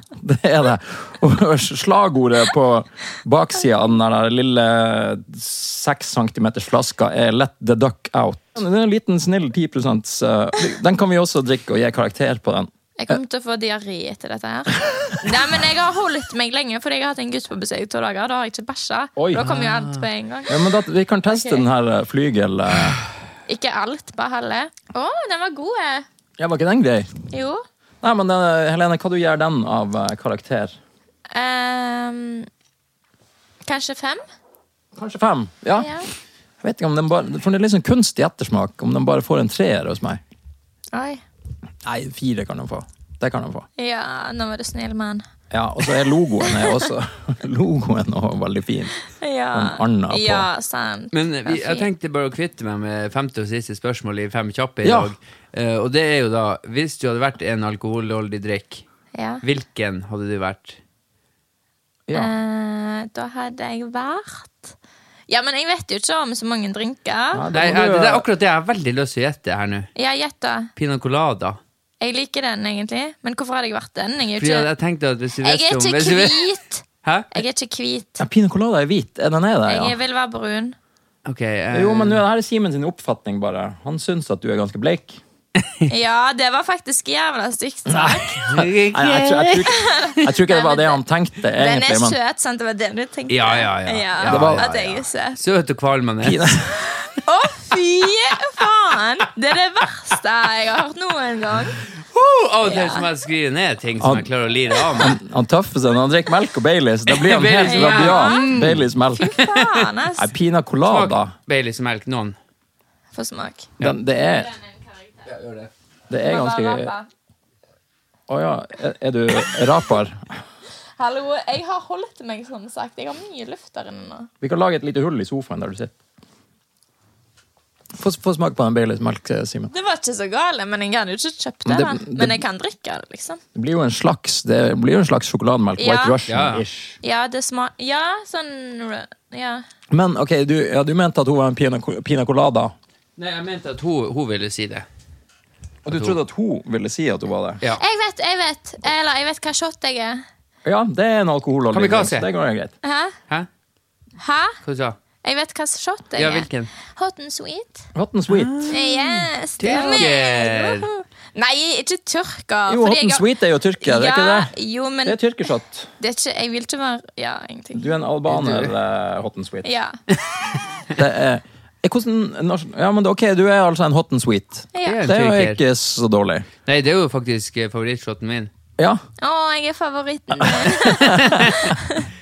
Det er det. Og slagordet på baksida av den der lille seks centimeters flaska er 'Let the duck out'. Det er en liten, snill 10 eh, Den kan vi også drikke og gi karakter på den. Jeg kommer til å få diaré etter dette her. Nei, men jeg har holdt meg lenge, fordi jeg har hatt en gutt på besøk i to dager. Da har jeg ikke bæsja. Oi. Da kommer jo alt på en gang. Ja, men da, Vi kan teste Ok. den her eh, Flygel. eh. Ikke alt, bare halve. Å, den var god. eh. Ja, var ikke den grei? Jo. Nei, men eh, Helene, hva du gjør den av eh, karakter? Ehm, kanskje fem? Kanskje fem? Ja. Ja. Jeg vet ikke om den bare, for Det er litt sånn kunstig ettersmak om den bare får en treer hos meg. Oi. Nei, fire kan den få. Det kan den få. Ja, nå var du snill, mann. Ja, og så er logoen er også Logoen er også veldig fin. Ja, En anda på. ja sant. Men Det var vi, jeg fint. tenkte bare å kvitte meg med femte og siste spørsmål i Fem kjappe i Ja. dag. Eh, og det er jo da, hvis du hadde vært en alkoholholdig drikk, ja. hvilken hadde du vært? Ja. Eh, da hadde jeg vært Ja, men jeg vet jo ikke om så mange drinker. Ja, da Nei, må jeg, du- det er akkurat det jeg har veldig lyst til å gjette her nå. Ja, gjett da. Pina colada. Jeg liker den egentlig. Men hvorfor hadde jeg vært den? Jeg er Fordi jo jeg ikke, tenkte at hvis du jeg visste er om ikke hvis du vet- hvit. Hæ? Jeg er ikke hvit. ja, Pina colada er hvit. Er den er det, Jeg ja? vil være brun. Ok, eh, Jo, men nå er det her Simen sin oppfatning, bare. Han syns at du er ganske bleik. Ja, det var faktisk jævla stygt sagt. Nei, jeg, tror, jeg, tror, ikke- jeg tror ikke det var det han tenkte, Den er egentlig. Men søt, sant? Det var det du tenkte? Ja, ja, ja. Ja, Det var- At jeg er søt. Søt og kvalm han er. Pina, Å, fy faen! Det er det verste jeg har hørt noen gang. Oh, av og til Ja. så må jeg skrive ned ting som jeg klarer å lire av. Men han tøffer seg når han drikker melk og Baileys. Da blir han helt Baileys, ja. rabiat. Baileys melk. Fy faen, ass. Nei, Pina colada. Baileysmelk noen. Få smak. Den, det er Det er ganske Å ja, er- er du raper? Hallo, jeg har holdt meg, som sagt. Jeg har mye luft der inne nå. Vi kan lage et lite hull i sofaen der du sitter. Få, få smake på den Baileys melk, eh, Simen. Det var ikke så gale, men jeg hadde jo ikke kjøpt det. Men det- da. det- Men jeg kan drikke det, liksom. Det blir jo en slags Det blir jo en slags sjokolademelk. Ja. White Ja. Russian-ish. Ja, det sma... Ja, sånn Ja. Men ok, du, ja, du mente at hun var en pina, pina colada. Nei, jeg mente at hun, hun ville si det. Og du trodde at hun ville si at hun var det? Ja. Jeg vet, jeg vet. Eller jeg vet hva shot jeg er. Ja, det er en alkoholholdig drink. Kamikaze. Det går jo greit. Hæ? Hæ? Hæ? Hva sa du? Jeg vet hva shot jeg Ja, er. hvilken? Hot and sweet. Hot and sweet. Yes, det er Tyrker! meg. Woho! Nei, ikke tyrker. Jo, Ah. fordi hot jeg and har- sweet er jo tyrker, det er ikke Ja, det? Jo, men Det er tyrkershot. det er ikke, jeg vil ikke være Ja, ingenting. Du er en albaner, eh, hot and sweet. Ja. Det er, er hvordan, nasjon- ja, men det, ok, du er altså en hot and sweet. Ja. ja. Det er jo tyrker. ikke så dårlig. Nei, det er jo faktisk eh, favorittshoten min. Ja, Å, jeg er favoritten.